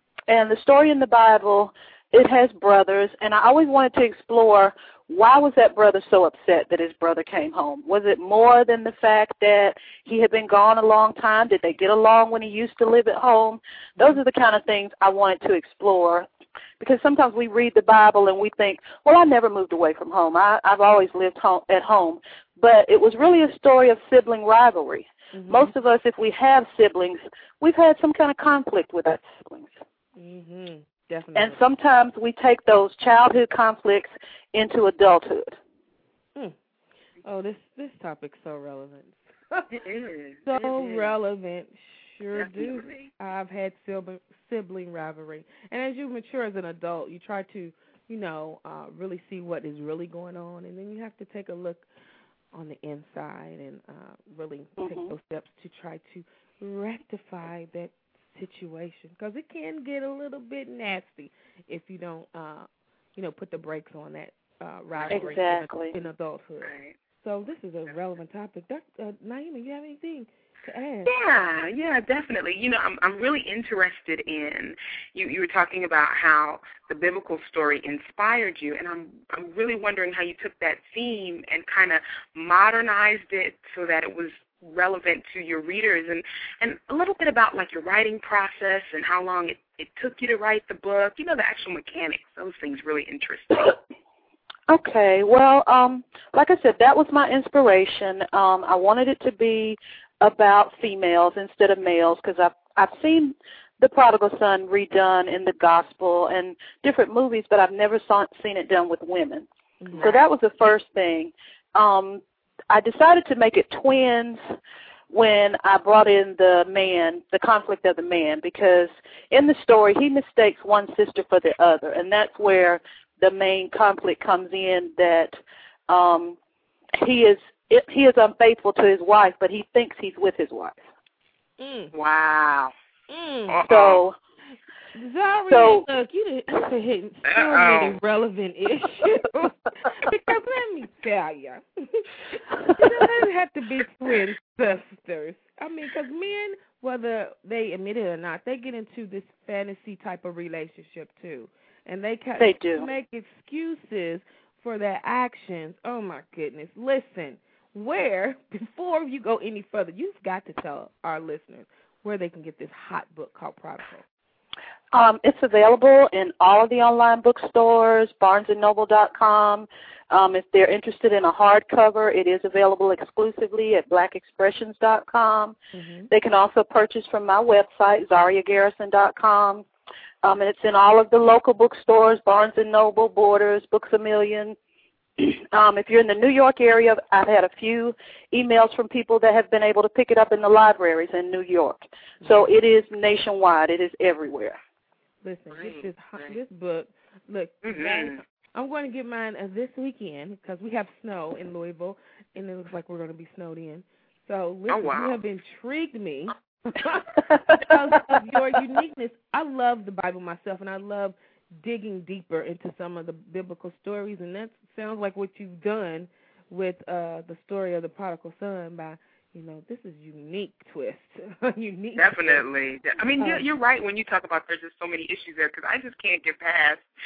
And the story in the Bible, it has brothers, and I always wanted to explore why was that brother so upset that his brother came home? Was it more than the fact that he had been gone a long time? Did they get along when he used to live at home? Those are the kind of things I wanted to explore because sometimes we read the Bible and we think, well, I never moved away from home. I, I've always lived home, at home. But it was really a story of sibling rivalry. Mhm. Most of us, if we have siblings, we've had some kind of conflict with our siblings. Mhm. Definitely. And sometimes we take those childhood conflicts into adulthood. Hmm. Oh, this this topic's so relevant. It is. so It is. relevant. Sure do. I've had sibling sibling rivalry, and as you mature as an adult, you try to, you know, uh, really see what is really going on, and then you have to take a look on the inside and uh, really take Mhm. those steps to try to rectify that situation because it can get a little bit nasty if you don't, uh, you know, put the brakes on that uh, rivalry Exactly. in, adulthood. Right. So this is a relevant topic. Doc, uh, Naima, you have anything to add? Yeah, yeah, definitely. You know, I'm I'm really interested in you. You were talking about how the biblical story inspired you, and I'm I'm really wondering how you took that theme and kind of modernized it so that it was relevant to your readers, and and a little bit about like your writing process and how long it it took you to write the book. You know, the actual mechanics. Those things really interest me. Okay, well, um, like I said, that was my inspiration. Um, I wanted it to be about females instead of males because I've I've seen the prodigal son redone in the gospel and different movies, but I've never saw, seen it done with women. Mhm. So that was the first thing. Um, I decided to make it twins when I brought in the man, the conflict of the man, because in the story he mistakes one sister for the other, and that's where the main conflict comes in. That um, he is he is unfaithful to his wife, but he thinks he's with his wife. Mm. Wow. Mm. So Zaria, So- look, you done hitting so Uh-oh. many relevant issues. because let me tell you, it doesn't have to be twin sisters. I mean, because men, whether they admit it or not, they get into this fantasy type of relationship too, and they kind They do. make excuses for their actions. Oh my goodness! Listen, where before you go any further, you've got to tell our listeners where they can get this hot book called Prodigal. Um, it's available in all of the online bookstores, barnesandnoble.com. Um, if they're interested in a hardcover, it is available exclusively at blackexpressions.com. Mm-hmm. They can also purchase from my website, zariagarrison.com. Um, and it's in all of the local bookstores, Barnes & Noble, Borders, Books A Million. um, if you're in the New York area, I've had a few emails from people that have been able to pick it up in the libraries in New York. So it is nationwide. It is everywhere. Listen, get this hot- great. this book. Look, Mhm. I'm going to get mine uh, this weekend because we have snow in Louisville, and it looks like we're going to be snowed in. So listen, wow. you have intrigued me because of your uniqueness. I love the Bible myself, and I love digging deeper into some of the biblical stories, and that sounds like what you've done with uh the story of the prodigal son by you know this is unique twist unique twist. Definitely. I mean, you're, you're right when you talk about there's just so many issues there because I just can't get past.